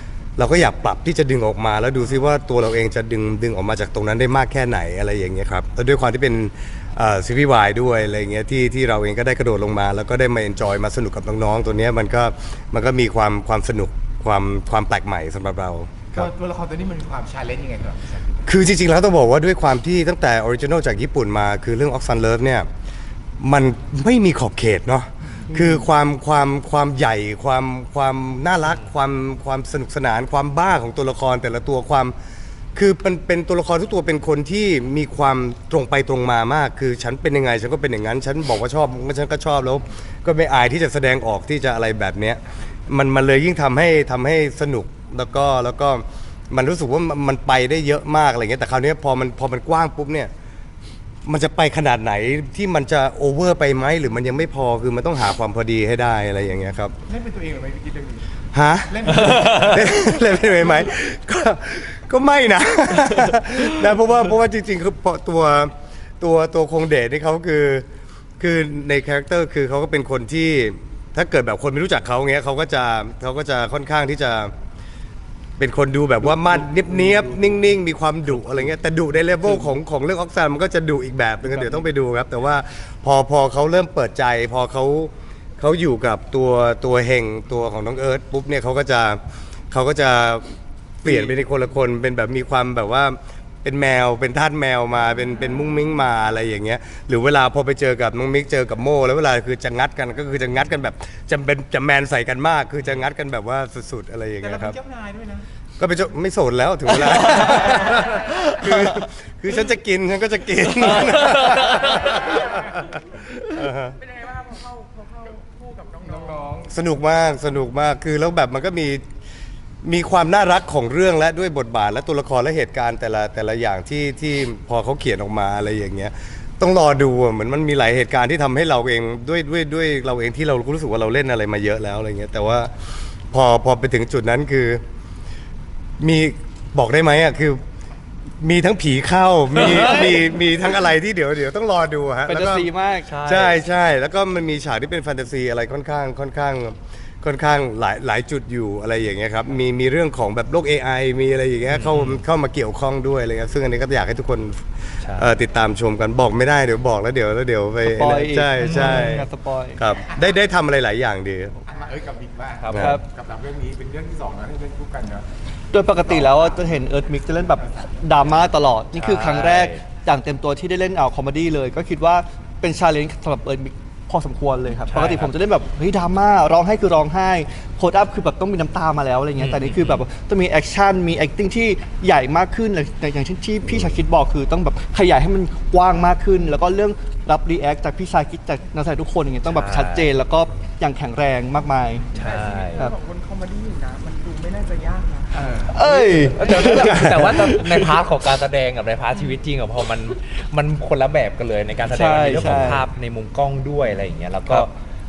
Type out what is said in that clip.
เราก็อยากปรับที่จะดึงออกมา แล้วดูซิว่าตัวเราเองจะดึงดึงออกมาจากตรงนั้นได้มากแค่ไหนอะไรอย่างเงี้ยครับแล้วด้วยความที่เป็นซีรีส์วายด้วยอะไรเงี้ยที่ที่เราเองก็ได้กระโดดลงมา แล้วก็ได้มาเอนจอยมาสนุกกับน้องๆตัวเนี้ยมันก็มันก็มีความความสนุกความความแปลกใหม่สำหรับเรา ตัรัวบตัวละครตัวนี้มันมีความชาเลนจ์ยังไงครับ คือจริงๆ แล้วต้องบอกว่าด้วยความที่ตั้งแต่ออริจินอลจากญี่ปุ่นมา คือเรื่อง Oxfam Love เนี่ย มันไม่มีขอบเขตเนาะคือความความความใหญ่ความความน่ารักความความสนุกสนานความบ้าของตัวละครแต่ละตัวความ คือเป็นเป็นตัวละครทุกตัวเป็นคนที่มีความตรงไปตรงมามาก คือฉันเป็นยังไงฉันก็เป็นอย่างนั้น ฉันบอกว่าชอบฉันก็ชอบแล้ว ก็ไม่อายที่จะแสดงออกที่จะอะไรแบบเนี้ยมันมันเลยยิ่งทำให้ทำให้สนุก แล้วก็แล้วก็มันรู้สึกว่ามันมันไปได้เยอะมากอะไรเงี้ยแต่คราวเนี้ยพอมันพอมันกว้างปุ๊บเนี่ย มันจะไปขนาดไหนที่มันจะโอเวอร์ไปไหมหรือมันยังไม่พอคือมันต้องหาความพอดีให้ได้อะไรอย่างเงี้ยครับเล่นเป็นตัวเองหรือไม่พี่คิดเรื่องนี้ฮะเล่นเล่นเล่นเป็นไหมก็ก็ไม่นะนะเพราะว่าเพราะว่าจริงๆคือพอตัวตัวตัวคงเดชนี่เขาคือ คือในคาแรคเตอร์คือเขาก็เป็นคนที่ถ้าเกิดแบบคนไม่รู้จักเขาเงี้ยเขาก็จะเขาก็จะค่อนข้างที่จะ เป็นคนดูแบบว่ามัดเนียบเนียบๆนิ่งๆ มีความดุอะไรเงี้ยแต่ดุในเลเวลของของเรื่องออกซานมันก็จะดุอีกแบบนึงเดี๋ยวต้องไปดูครับ แต่ว่าพอพอเขาเริ่มเปิดใจ พอเขาเขาอยู่กับตัวตัวเฮงตัวของน้องเอิร์ธปุ๊บเนี่ยเขาก็จะเขาก็จะเปลี่ยนไปในคนละคนเป็นแบบมีความแบบว่า เป็นแมวเป็นทาสแมวมาเป็นเป็นมุ้งมิ้งมาอะไรอย่างเงี้ยหรือเวลาพอไปเจอกับน้องมิกเจอกับโมแล้วเวลาคือจะงัดกันก็คือจะงัดกันแบบจะเป็นจะแมนใส่กันมาก คือจะงัดกันแบบว่าสุดๆอะไรอย่างแต่เงี้เรายคเป็รับนเจ้านายด้วยนะ ก็เป็นเจ้าไม่โสดแล้วถึงเวลา คือคือฉันจะกินฉันก็จะกิน เป็นยังไงบ้างครับพอเข้าพอเข้าคู่กับน้องน้องสนุกมากสนุกมากคือแล้วแบบมันก็มี มีความน่ารักของเรื่องและด้วยบทบาทและตัวละครและเหตุการณ์แต่ละแต่ละอย่างที่ที่พอเขาเขียนออกมาอะไรอย่างเงี้ยต้องรอดูอะเหมือนมันมีหลายเหตุการณ์ที่ทำให้เราเองด้วยด้วยด้วยเราเองที่เรารู้สึกว่าเราเล่นอะไรมาเยอะแล้วอะไรเงี้ยแต่ว่าพอพอไปถึงจุดนั้นคือ มีบอกได้ไหมอะคือ มีทั้งผีเข้ามีมีมีทั้งอะไรที่เดี๋ยวเดี๋ยวต้องรอดูฮะเป็นแล้วก็ ซีมาก ใช่ใช่แล้วก็มันมีฉากที่เป็นแฟนตาซีอะไรค่อนข้างค่อนข้าง ค่อนข้างหลายหลายจุดอยู่อะไรอย่างเงี้ยครับมีมีเรื่องของแบบโลก AI มีอะไรอย่างเงี้ยเข้าเข้ามาเกี่ยวข้องด้วยอะไรเงี้ยซึ่งอันนี้ก็อยากให้ทุกคนใช่ เอ่อติดตามชมกันบอกไม่ได้เดี๋ยวบอกแล้วเดี๋ยวแล้วเดี๋ยวไปสปอยอีกใช่ใช่งานสปอยครับได้ได้ทำอะไรหลายอย่างดีๆอะมาเอ้ยกับบิ๊กบ้างครับ ครับ กับหลังเรื่องนี้เป็นเรื่องที่สองนะที่เล่นคู่กันเนาะโดยปกติแล้วจะเห็นเอิร์ธมิกจะเล่นแบบดราม่าตลอด นี่คือครั้งแรกอย่างเต็มตัวที่ได้เล่นเอาคอมเมดี้เลย ก็คิดว่าเป็นชาเลนจ์สำหรับเอิร์ธมิก พอสมควรเลยครับ ใช่ปกติผมจะเล่นแบบเฮ้ยดราม่าร้องไห้คือร้องไห้โคดอัพคือแบบต้องมีน้ำตามาแล้วอะไรเงี้ยแต่นี่คือแบบต้องมีแอคชั่นมี acting ที่ใหญ่มากขึ้นแต่อย่างเช่นที่พี่ชาคิดบอกคือต้องแบบขยายให้มันกว้างมากขึ้น แล้วก็เรื่องรับรีแอคจากพี่ชาคิดจากนักแสดงทุกคนอย่างเงี้ยต้องแบบชัดเจน แล้วก็อย่างแข็งแรงมากมาย ใช่ครับของคนคอมเมดี้อยู่นะมันดูไม่ น่าจะยากนะ เออเอ้ย แต่แต่แต่ว่าในพาร์ทของการแสดงกับในพาร์ทชีวิตจริงอะพอมันมันคนละแบบกันเลยในการแสดงใช่ในเรื่องของใช่ภาพในมุมกล้องด้วยอะไรอย่างเงี้ยแล้วก็ครับ